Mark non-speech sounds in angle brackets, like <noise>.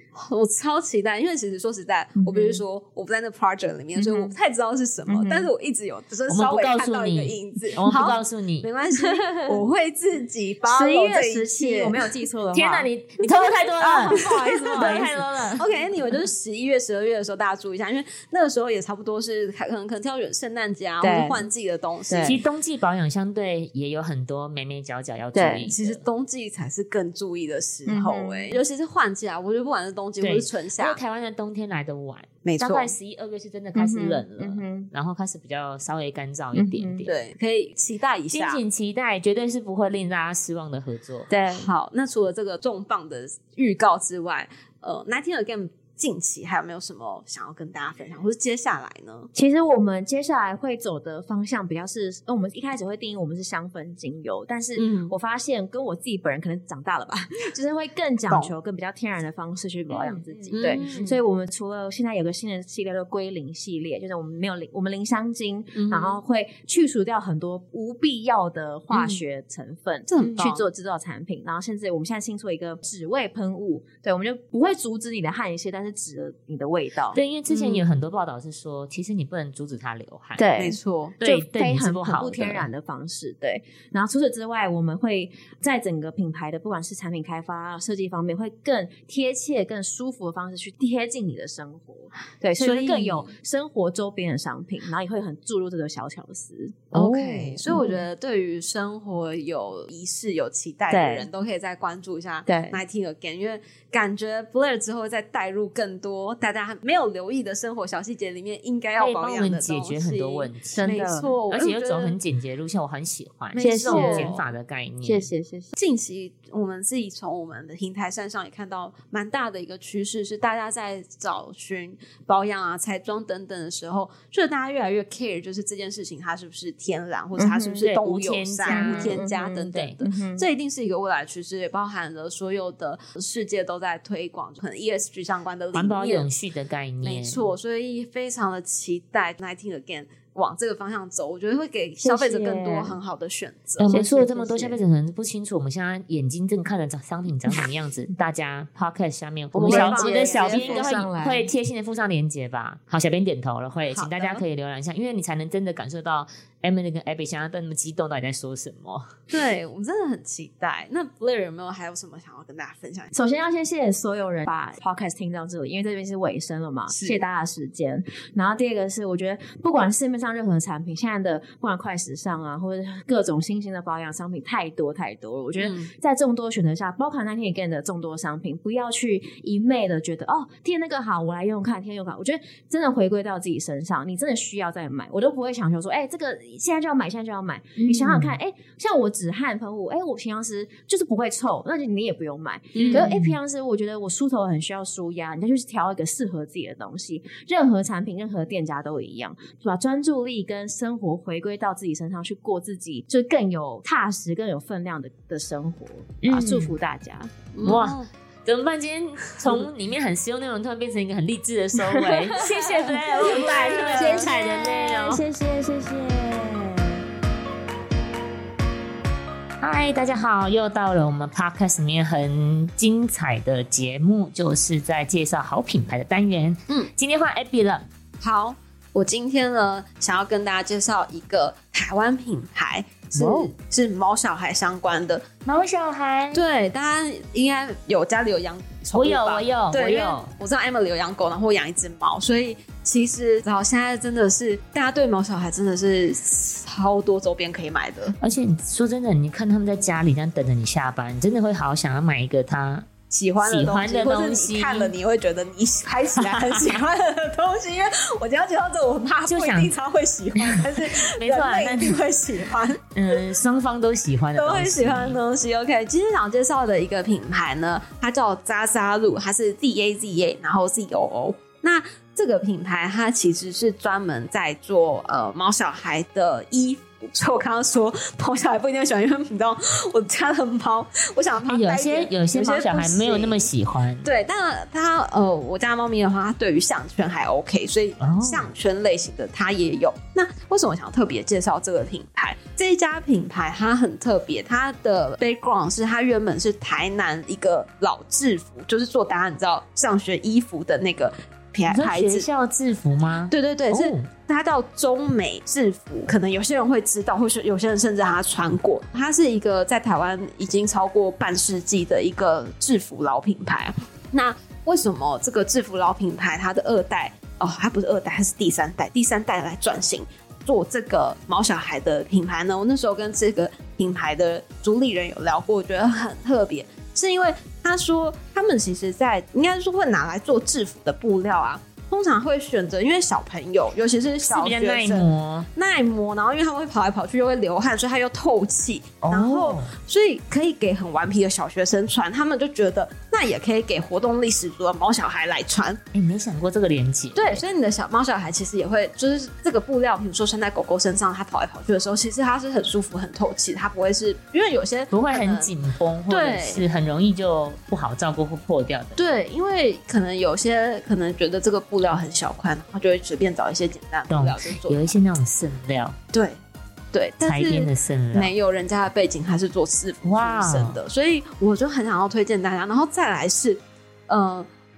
我超期待，因为其实说实在，嗯我必须说我不在那 project 里面，所以嗯我不太知道是什么嗯，哼但是我一直有就是我们稍不微告看诉到一个你印子。我们不好告，诉你。没关系，我会自 <laughs> 己 follow 十一月这一十七，切我 <laughs> 没有记错的话，哦天哪，你 <laughs> 你透露 <laughs> 太多啊 <laughs> 了，不好意思，不透露好意思太多了。 OK，你们就是十一月、十二月的时候，大家注意一下，因为那个时候也差不多是可能可能挑选圣诞节啊，或对者换季的东西。对其实冬季保养相对也有很多眉眉角角要注对意。其实冬季才是更注意的时候嗯哼哎、尤其是换季啊，我觉得不管是冬季或对是春因为夏，台湾的冬天来的晚，没大错，概十一二月是真的开始冷了，嗯哼然后开始比较稍微干燥一点点。，对，可以期待一敬下。请期待，绝对是不会令大家失望的合作。对，好，那除了这个重磅的预告之外，呃，Nineteen Again 近期还有没有什么想要跟大家分享，或是接下来呢？其实我们接下来会走的方向比较是，呃我们一开始会定义我们是香氛精油，但是嗯我发现跟我自己本人可能长大了吧，就是会更讲求更比较天然的方式去保养自己。嗯对，嗯所以我们除了现在有个新的系列叫归零系列，就是我们没有零，我们零香精，嗯嗯然后会去除掉很多无必要的化学成分，这很棒去做制造产品。然后甚至我们现在新出一个脂味喷雾，对，我们就不会阻止你的汗腺，但是止了你的味道。对，因为之前有很多报道是说，其实你不能阻止它流汗，，对没错，对，就对非你是很不很好不的。天然的方式，对。然后除此之外，我们会在整个品牌的不管是产品开发、设计方面，会更贴切、更舒服的方式去贴近你的生活，对，所以所会以更有生活周边的商品，然后也会很注入这个小巧思。 OK，、哦所以我觉得对于生活有仪式、有期待的对人，都可以再关注一下对 Nineteen Again，因为感觉 Blair 之后再带入更多大家没有留意的生活小细节里面，应该可要以保帮我养的们解决很多问题。题，真的没错，而且又我觉走得很简洁路线，我很喜欢没这错种减法的概念。，谢，谢谢。近期我们自己从我们的平台上上也看到蛮大的一个趋势，是大家在找寻保养啊、彩妆等等的时候，就是大家越来越 care，就是这件事情它是不是天然，或者它是不嗯是对动物无友添善、加无添加嗯嗯等等的。嗯哼，这一定是一个未来趋势，也包含了所有的世界都在推广可能 ESG 相关的理环保念永，续的概念，没错，所以非常的期待 Nineteen Again 往这个方向走，我觉得会给消费者更多很好的选择呃。我们说了谢这么多，谢消费者可能不清楚我们现在眼睛正看着长商品长什么样子。大家 podcast 下面，我我们们小会把我们的小编链接应该附上来会会贴心的附上链接吧。好，小编点头了，会，好请的大家可以浏览一下，因为你才能真的感受到 Emily 跟 Abby 现在都那么激动，到底在说什么。对我们真的很期待。那 Blair 有没有还有什么想要跟大家分享？首先要先谢谢所有人把 podcast 听到这里，因为这边是尾声了嘛，是谢谢大家的时间。然后第二个是，我觉得不管市面上任何的产品，现在的不管快时尚啊，或者各种新兴的保养商品太多太多了。我觉得嗯在众多选择下，包括那天 again 的众多商品，不要去一昧的觉得哦，天那个好，我来用用看，天用看。我觉得真的回归到自己身上，你真的需要再买，我都不会强求说，哎、这个现在就要买，现在就要买。你想想看，哎、像我止汗喷雾，哎、我平常时就是不会臭，那就你也不用买。嗯可是，哎、平常时我觉得我梳头很需要舒压，你再去挑一个适合自己的东西。任何产品、任何店家都一样，把专注力跟生活回归到自己身上去过自己，就更有踏实、更有分量的的生活。啊，嗯祝福大家！哇，怎么办？今天从里面很实用内容，突然变成一个很励志的收尾。谢谢 Blair，我们带来这么精彩的内容。谢谢，谢谢。嗨，大家好，又到了我们 podcast 里面很精彩的节目，就是在介绍好品牌的单元。嗯，今天换 Abby 了，好，我今天呢，想要跟大家介绍一个台湾品牌，是、哇哦是毛小孩相关的。毛小孩，对，大家应该有家里有养宠我物有，吧我有，我对，因为有。我知道 Emily 有养狗，然后我养一只猫，所以其实然后现在真的是大家对毛小孩真的是超多周边可以买的，而且你说真的，你看他们在家里这样等着你下班，你真的会好想要买一个它。喜欢的喜东欢西，的或东是西嗯你看了你会觉得你拍起来很喜欢的东西。因为我今天要介绍这个，我怕不就一想定他会喜欢，但是 <laughs> 没错啊人类 <laughs> 那一定会喜欢。嗯，双方都喜欢的都东西，会喜欢的东西。OK，今天想介绍的一个品牌呢，它叫扎扎露，它是 D A Z A，然后 Z O O。那这个品牌它其实是专门在做呃猫小孩的衣服。所以我刚刚说，猫小孩不一定喜欢，因为你知道我家的猫，我想它哎有带一些点有些猫小孩没有那不么行喜欢，对，但它呃，我家的猫咪的话，它对于项圈还 OK，所以哦项圈类型的它也有。那为什么我想要特别介绍这个品牌？这一家品牌它很特别，它的 background 是它原本是台南一个老制服，就是做大家你知道上学衣服的那个牌你说牌学子。校制服吗？对对对，哦是它到中美制服，可能有些人会知道，或是有些人甚至他穿过。它是一个在台湾已经超过半世纪的一个制服老品牌。那为什么这个制服老品牌它的二代哦，它不是二代，它是第三代，第三代来转型做这个毛小孩的品牌呢？我那时候跟这个品牌的主理人有聊过，我觉得很特别，是因为他说他们其实在应该说会拿来做制服的布料啊。通常会选择，因为小朋友，尤其是是小比较学耐生，磨，耐磨，然后因为它会跑来跑去，又会流汗，所以它又透气，哦然后所以可以给很顽皮的小学生穿，他们就觉得那也可以给活动力十足的毛小孩来穿。哎，没想过这个连接，对，所以你的小猫小孩其实也会，就是这个布料，比如说穿在狗狗身上，它跑来跑去的时候，其实它是很舒服、很透气，它不会是因为有些不会可能很紧绷，或者对是很容易就不好照顾或破掉的。对，因为可能有些可能觉得这个布料很小宽，然后就会随便找一些简单的布料就做有。一些那种剩料，对，对，但裁是边的剩料，没有人家的背景，他是做制服啊哇出身的，所以我就很想要推荐大家。然后再来是，呃，